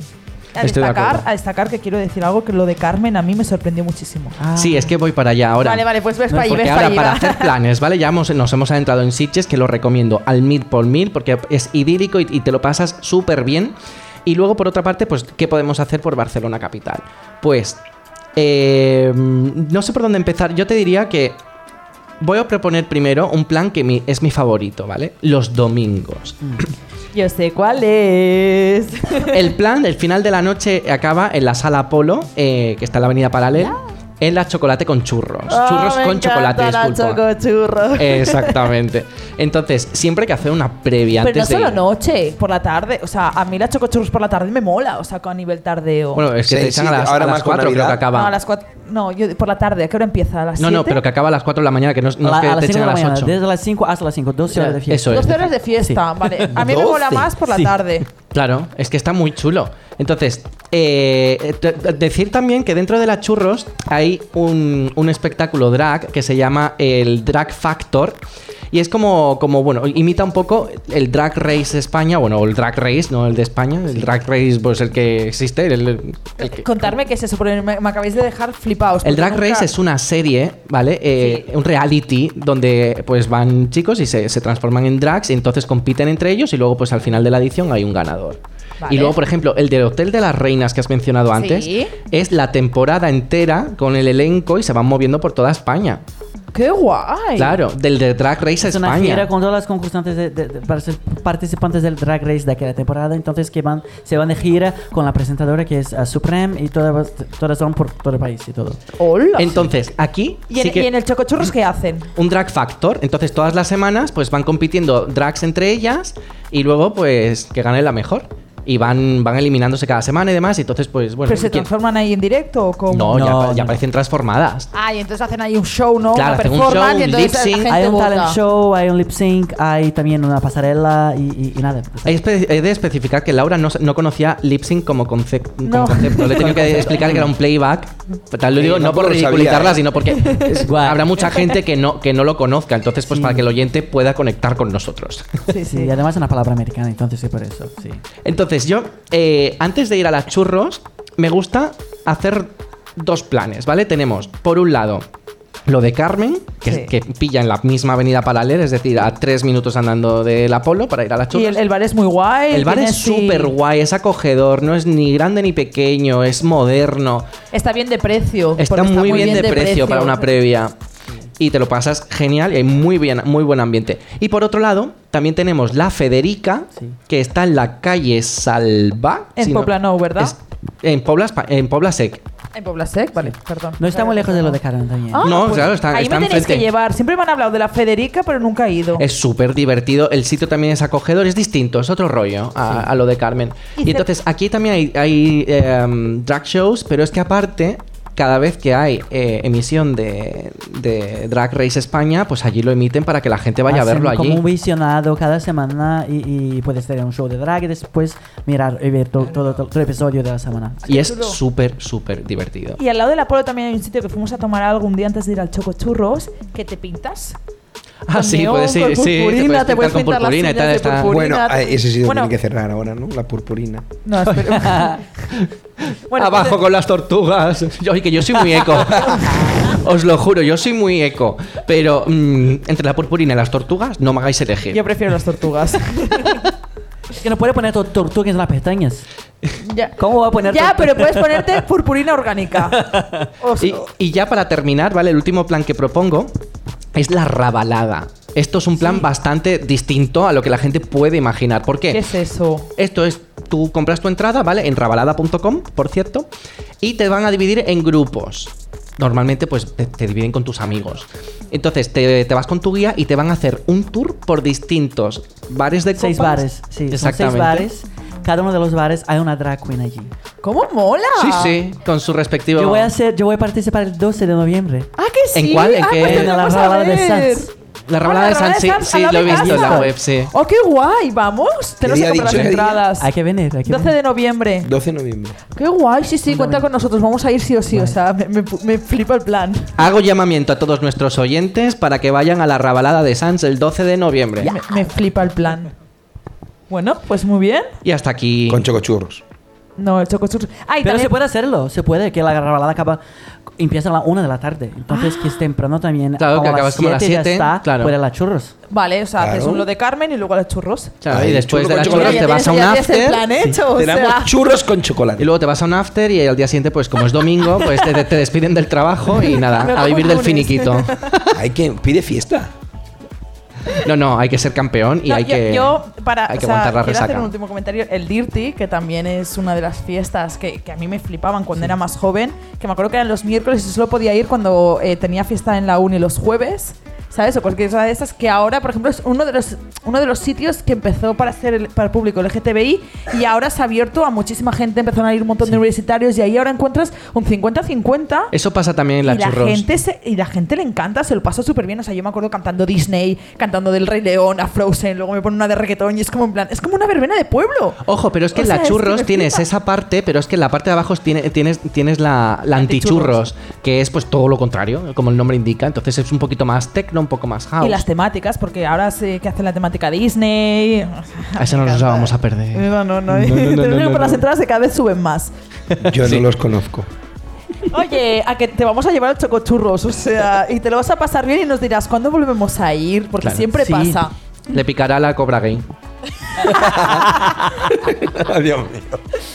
A Estoy de destacar, acuerdo. a destacar que quiero decir algo que lo de Carmen a mí me sorprendió muchísimo. Ah, Sí, es que voy para allá ahora. Vale, vale, pues ves para allí, Porque ves ahora, para allí, para va. hacer planes, ¿vale? Ya hemos- nos hemos adentrado en Sitges, que lo recomiendo al mil por mil, porque es idílico y, y te lo pasas súper bien. Y luego, por otra parte, pues, ¿qué podemos hacer por Barcelona Capital? Pues, eh, no sé por dónde empezar. Yo te diría que voy a proponer primero un plan que mi- es mi favorito, ¿vale? Los domingos. Yo sé cuál es. El plan, el final de la noche acaba en la sala Polo, eh, que está en la avenida Paralela, en la chocolate con churros. Oh, churros con chocolate, disculpa. Eh, Chocochurro. Exactamente. Entonces, siempre hay que hacer una previa Pero no antes de. solo ir. noche, por la tarde. O sea, a mí la chocochurros por la tarde me mola. O sea, con nivel tardeo. Bueno, es que Sí, te echan sí, a las, ahora a las más con cuatro, creo que Navidad. acaba. no, a las cuatro. No, yo por la tarde. ¿A qué hora empieza? ¿A las no, no, siete? pero que acaba a las 4 de la mañana, que no, no a la- es que a las te cinco echen de a la las mañana, 8. desde las 5 hasta las 5, 12 horas de fiesta. Eso es. 12 horas de fiesta, vale. A mí me mola Doce. más por la Sí. tarde. Claro, es que está muy chulo. Entonces, eh, eh, te- te- decir también que dentro de las churros hay un, un espectáculo drag que se llama el Drag Factor. Y es como, como, bueno, imita un poco el Drag Race España, bueno, o el Drag Race, no el de España, el Drag Race, pues el que existe, el, el- el que, Eh, Contarme qué es eso, porque me, me acabáis de dejar flipados. El Drag Race es una serie, ¿vale? Eh, Un reality donde pues van chicos y se, se transforman en drags y entonces compiten entre ellos y luego pues al final de la edición hay un ganador. Vale. Y luego, por ejemplo, el del Hotel de las Reinas que has mencionado antes Sí. es la temporada entera con el elenco y se van moviendo por toda España. ¡Qué guay! Claro, del de Drag Race Es una España. fiera con todas las concursantes de, de- de- para ser participantes del Drag Race de aquella temporada, entonces que van, se van de gira con la presentadora que es ah, Supreme y todas, todas son por todo el país y todo. ¡Hola! Entonces, aquí ¿Y, en, sí que- y en el chocochurros qué hacen? un drag factor. Entonces todas las semanas pues van compitiendo drags entre ellas y luego pues que gane la mejor. Y y van, van eliminándose cada semana y demás. Y entonces, pues bueno. ¿Pero se ¿quién- transforman ahí en directo o cómo? No, ya, No, ya no. aparecen transformadas. Ah, y entonces hacen ahí un show, ¿no? Claro, Una hacen un performance show, y un entonces lip la sync. gente Hay un vota. talent show, hay un lip sync, hay también una pasarela y, y- y nada. He espe- he de especificar que Laura no, s- no conocía lip sync como, concep- como No. concepto. Le he tenido que explicar que era un playback. Tal lo Sí, digo, no tampoco por lo sabía, ridiculizarla, ¿eh? sino porque guay. habrá mucha gente que no, que no lo conozca. Entonces, pues Sí. para que el oyente pueda conectar con nosotros. Sí, Sí, sí. y además es una palabra americana, entonces sí, por eso. Sí. Entonces, yo, eh, antes de ir a las churros, me gusta hacer dos planes, ¿vale? Tenemos, por un lado, lo de Carmen, que, Sí. que pilla en la misma avenida paralela, es decir, a tres minutos andando del Apolo para ir a las Y churros. el, el bar es muy guay. El bar tiene es así- súper guay, es acogedor, no es ni grande ni pequeño, es moderno. Está bien de precio. Está, porque muy, bien, de, precio, para una previa. Y te lo pasas genial y hay muy, bien, muy buen ambiente. Y por otro lado, también tenemos la Federica, Sí. que está en la calle Salva. En no- Pobla no, ¿verdad? en, Pobla, Espa- en Pobla Sec. En Poblasec, vale, perdón. No está muy lejos de lo de Karen también. Ah, No, claro, está- Ahí está me tenéis que enfrente. llevar. Siempre me han hablado de la Federica, pero nunca he ido. Es súper divertido. El sitio también es acogedor, es distinto, es otro rollo a, a lo de Carmen. Y Y, se- entonces aquí también hay, hay, em, drag shows, pero es que aparte, cada vez que hay eh, emisión de, de Drag Race España, pues allí lo emiten para que la gente vaya Hacen a verlo allí. Como un visionado cada semana y, y puedes tener un show de drag y después mirar y ver to- todo, todo el episodio de la semana. Y es súper, súper divertido. Y al lado del Apolo también hay un sitio que fuimos a tomar algo un día antes de ir al Choco Churros, que te pintas. Ah, con sí, neón, puedes ir, con sí, te purpurina, puedes te puedes pintar con pintar las uñas purpurina y tal. de está- purpurina. Bueno, Purpurina. ah, ese sitio Bueno. tiene que cerrar ahora, ¿no? La purpurina. No, espera. Bueno, Abajo entonces- con las tortugas. Yo, que yo soy muy eco. Os lo juro, yo soy muy eco. Pero mm, entre la purpurina y las tortugas, no me hagáis elegir. Yo prefiero las tortugas. Es que no puede poner to- tortugas en las pestañas. Ya. ¿Cómo va a poner Ya, tortugas? pero puedes ponerte purpurina orgánica. O sea, Y, eh, y ya para terminar, ¿vale? El último plan que propongo es la rabalada. Esto es un plan bastante distinto a lo que la gente puede imaginar. ¿Por qué? ¿Qué es eso? Esto es, tú compras tu entrada, ¿vale? En rabalada.com, por cierto, y te van a dividir en grupos. Normalmente, pues te, te dividen con tus amigos. Entonces, te, te vas con tu guía y te van a hacer un tour por distintos bares de copas. Seis bares, sí. Son seis Exactamente. bares. Cada uno de los bares hay una drag queen allí. ¿Cómo mola? Sí, sí, con su respectivo. Yo voy a hacer, yo voy a participar el 12 de noviembre. ¿Ah, que sí? ¿En cuál? ¿En Ah, qué? pues En la tenemos a Rábala de ver. Sanz. La Ah, rabalada de San, sí, Sanz, al sí, lado lo he de visto en la casa. web, sí. ¡Oh, qué guay! ¿Vamos? Tenemos que comprar día dicho? las ¿Qué día? entradas. Hay que venir, hay que 12 venir. de noviembre. 12 de noviembre. ¡Qué guay! Sí, sí, cuenta con nosotros. Vamos a ir sí o sí. O sea, me, me- me flipa el plan. Hago llamamiento a todos nuestros oyentes para que vayan a la rabalada de Sans el 12 de noviembre. Me, me flipa el plan. Bueno, pues muy bien. Y hasta aquí. Con chocochurros. No, el choco churros. Ah, y Pero también- se puede hacerlo, se puede, que la garrabalada acaba, empieza a la 1 de la tarde. Entonces, Ah. que es temprano también. Claro, que a las acabas como a las siete ya siete, está, claro. fuera las churros. Vale, o sea, haces Claro. uno de Carmen y luego a los churros. Claro, Ay, y después chulo de con las chocolate. churros Ya te tienes- vas a un ya tienes el after. plan hecho, o Te sea. damos churros con Y chocolate. luego te vas a un after y al día siguiente, pues como es domingo, pues te, te despiden del trabajo y Me nada, a como vivir el del lunes. finiquito. Hay que pide fiesta. No, no, hay que ser campeón y No, hay yo, que, yo, para, hay que o sea, aguantar la quiero hacer resaca. un último comentario. El Dirty, que también es una de las fiestas que, que a mí me flipaban cuando era más joven, que me acuerdo que eran los miércoles y solo podía ir cuando eh, tenía fiesta en la uni los jueves, ¿sabes? O cualquier cosa de esas, que ahora, por ejemplo, es uno de los, uno de los sitios que empezó para ser el- para el público LGTBI y ahora se ha abierto a muchísima gente, empezaron a ir un montón de universitarios y ahí ahora encuentras un 50-50 Eso pasa también en las y la churros. gente se- y la gente le encanta, se lo pasa súper bien. O sea, yo me acuerdo cantando Disney, cantando del Rey León, a Frozen, luego me ponen una de reggaetón y es como en plan, es como una verbena de pueblo. Ojo, pero es que O en sea, la churros me tienes flipa. esa parte, pero es que en la parte de abajo tiene- tienes, tienes la, la Antichurros. antichurros, que es pues todo lo contrario, como el nombre indica. Entonces es un poquito más techno, un poco más house. Y las temáticas, porque ahora sé que hacen la temática Disney. A esa no nos la vamos a perder. No, no, no. No, no, no, Te lo no, digo no, por las no. entradas que cada vez suben más. Yo no los conozco. Oye, a que te vamos a llevar al chocochurros, o sea, y te lo vas a pasar bien y nos dirás cuándo volvemos a ir, porque Claro. siempre Sí. pasa. Le picará la cobra gay. Dios mío.